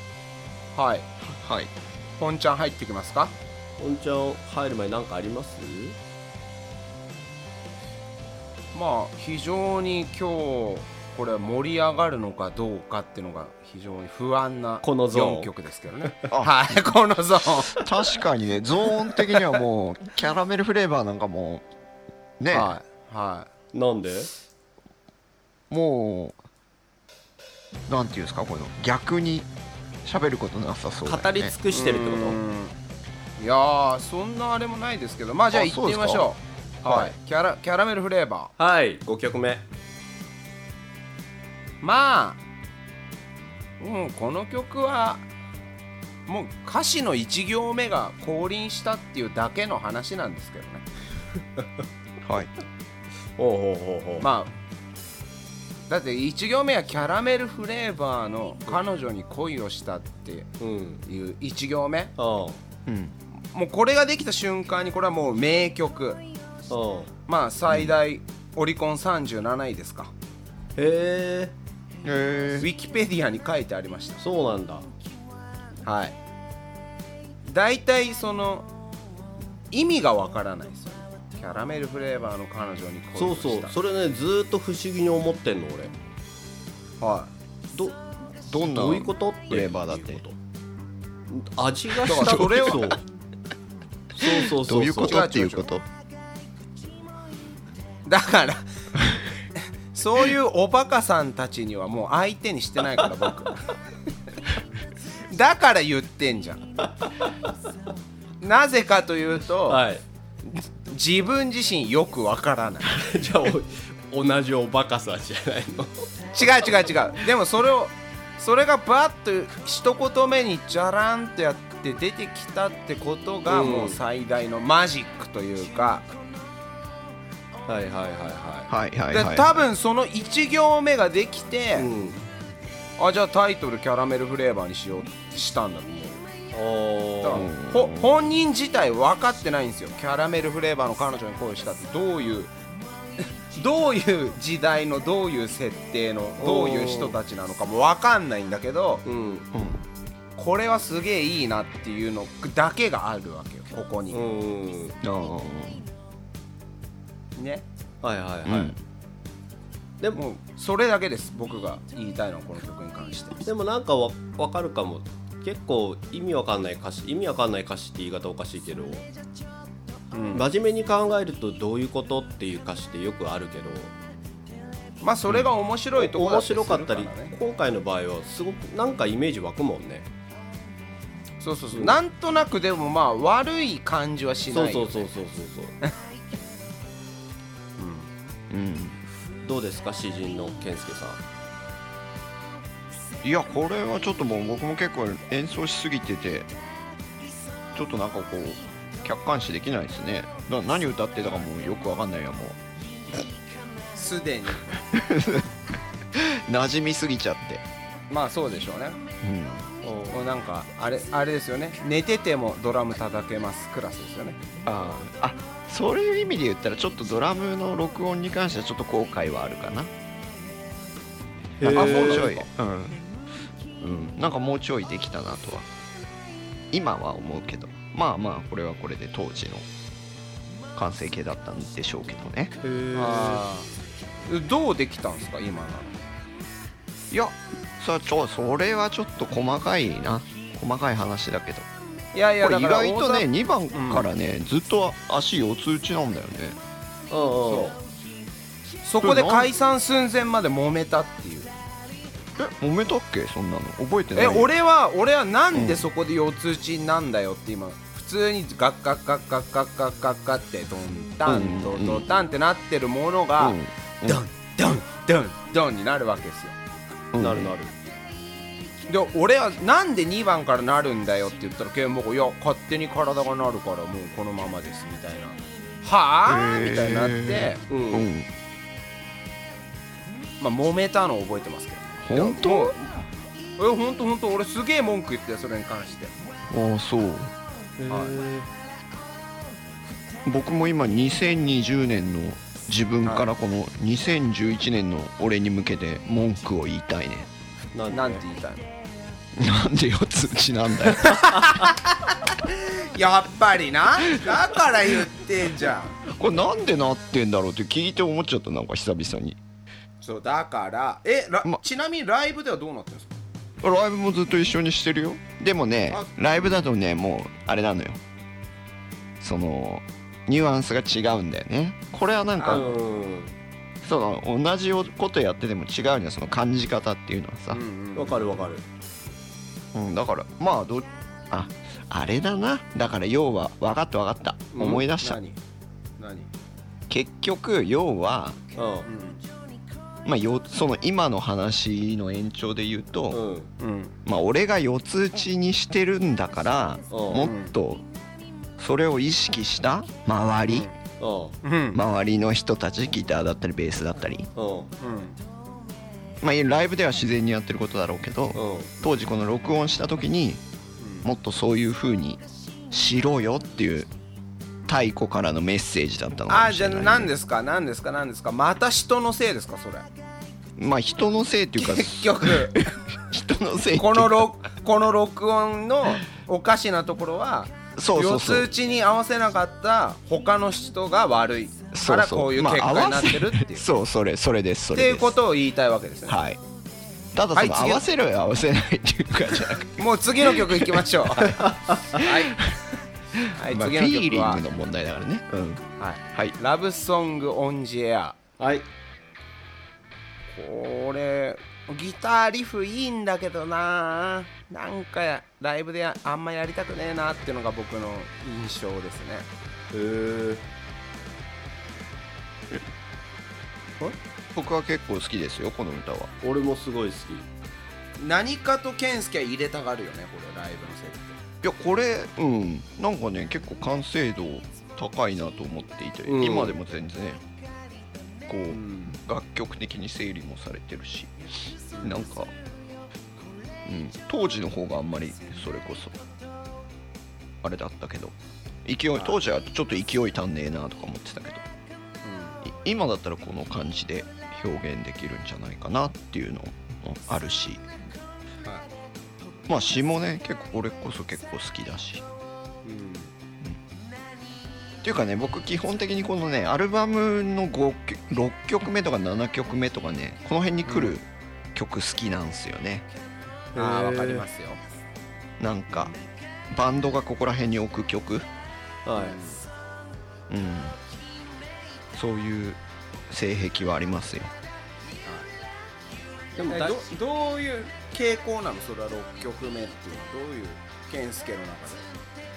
はいはい本ちゃん入ってきますか本ちゃん入る前何かありますまあ非常に今日これ盛り上がるのかどうかっていうのが非常に不安なこのゾーン4曲ですけどねはいこのゾー確かにねゾーン的にはもうキャラメルフレーバーなんかもうね、ンはいはいなんでもうなんていうんですかこの逆に喋ることなさそうだよね語り尽くしてるってこうとーんいやーそんなあれもないですけどまあじゃああ行ってみましょうかはい、はいキャラキャラメルフレーバーはい5曲目まあうんこの曲はもう歌詞の1行目が降臨したっていうだけの話なんですけどねはいほうほうほうほうまあだって1行目はキャラメルフレーバーの彼女に恋をしたっていううん1行目あうんもうこれができた瞬間にこれはもう名曲あああまあ最大オリコン37位ですか、へええウィキペディアに書いてありましそうなんだたはい大体その意味がわからないですよねキャラメルフレーバーの彼女に恋そをうしたそうそれねずーっと不思議に思ってんの俺はどどんなどういうことってフレーバーだっていうこと味がしただからそれはそうそうそうそうどういうこ違とうっていうこといだから そういうおバカさんたちにはもう相手にしてないから僕だから言ってんじゃ んなぜかというと、はい 自分自身よくわからないじゃあお同じおバカさじゃないの違う違う違うでもそれをそれがバッと一言目にじゃらんとやって出てきたってことがうんもう最大のマジックというか、はいはいはいははいはいではい多分その1行目ができて、いうんあじゃあタイトル「キャラメルフレーバー」にしようってしたんだと思うだからおーほ本人自体分かってないんですよキャラメルフレーバーの彼女に恋したってどういう どういう時代のどういう設定のどういう人たちなのかも分かんないんだけど、うんこれはすげえいいなっていうのだけがあるわけよここに、うんうんあねはいはいはい、ーうんでももうそれだけです僕が言いたいのはこの曲に関してでもなんかわわかるかも結構意味わかんない歌詞意味わかんない歌詞って言い方おかしいけど、ん真面目に考えるとどういうことっていう歌詞ってよくあるけどまあそれが面白いところだ面ったり白かったり、するらね今回の場合はすごくなんかイメージ湧くもんねそうそうそうなんとなくでもまあ悪い感じはしそなういそようそうそうそうそううん どうですか詩人の健介さんいやこれはちょっともう僕も結構演奏しすぎててちょっとなんかこう客観視できないですねな何歌ってたかもうよくわかんないやもうすでに馴染みすぎちゃってまあそうでしょうねうんもうなんかあれあれですよね寝ててもドラム叩けますクラスですよねあーあそういう意味で言ったらちょっとドラムの録音に関してはちょっと後悔はあるかなへーなんかもうちょい、うんうん、なんかもうちょいできたなとは今は思うけどまあまあこれはこれで当時の完成形だったんでしょうけどねへーあーどうできたんですか今いやさちょそれはちょっと細かいな細かい話だけどのいやいやこれだ意から外とね大2番からね、ずっと足四つ打ちなんだよねうんうん阪そこで解散寸前まで揉めたっていうえ揉めたっけそんなの覚えてないえ俺は俺はなんでそこで四つ打ちなんだよって今普通にガッガッガッガッガッガッガッガッってドンタンドンドンタンってなってるものがうんドンドンドンドンになるわけですようんなるなるで俺はなんで2番からなるんだよって言ったらケンボコいや勝手に体がなるからもうこのままですみたいなはあへーみたいになって、ううんんまあ、揉めたのを覚えてますけど本当もうえ本当本当俺すげえ文句言ってたよそれに関してああそうへー僕も今2020年の自分からこの2011年の俺に向けて文句を言いたいねなんなんでて言いたいのなんで四つ打ちなんだよやっぱりなだから言ってんじゃんこれなんでなってんだろうって聞いて思っちゃったなんか久々にそうだからえらまちなみにライブではどうなってるんですかライブもずっと一緒にしてるよでもねあライブだとねもうあれなのよそのニュアンスが違うんだよねこれはなんうかんその同じことやってても違うにはその感じ方っていうのはさ、んわかるわかるうん、だからまあどああれだなだから要は分かった分かった思い出した何何、結局要は、まあ、よその今の話の延長で言ううと、んうんうんうんまあ、俺が四つ打ちにしてるんだからもうっとそれを意識した周りんうん周りの人たちギターだったりベースだったり、うんまあ、ライブでは自然にやってることだろうけうどん当時この録音した時にもっとそういう風にしろよっていう太古からのメッセージだったのかあもしじゃれあないね何ですか何ですか何ですかまた人のせいですかそれまあ人のせいってい うか結 局人のせいっていうかこのろこの録音のおかしなところはそうそうそ四つ打うちに合わせなかった他の人が悪いそかうらそうこういう結まあ果になってるっていう、合わせそうそれそれですそっていれうですことを言いたいわけですね、はいただはそいの次合わせろよ合わせないっていうかじゃなくてもう次の曲いきましょうはい、はい、ま次のあフィー曲リは、ングの問題だからねうんはい、はいラブソングオンジエアはいこれギターリフいいんだけどななんかライブでやあんまやりたくねえなっていうのが僕の印象ですねへー僕は結構好きですよこの歌は俺もすごい好何かと健介は入れたがるよねこれライブのセッいやこれうんなんかね結構完成度高いなと思っていて、うん今でも全然こう、トうん楽曲的に整理もされてるしなんか、うん、当時の方があんまりそれこそあれだったけど勢い当時はちょっと勢い足んねえなとか思ってたけどい今だったらこの感じで表現できるんじゃないかなっていうのもあるしはまあ詩もね結構俺こそ結構好きだしいうんっていうかね僕基本的にこのねアルバムの5 6曲目とか7曲目とかねこの辺に来うる曲好きなんですよね、きああわかりますすよなんかバンドがここら辺に置く曲、はいうん、そういう性癖はありますよでもえだどどういう傾向なのそれは6曲目っていうのはどういう健介の中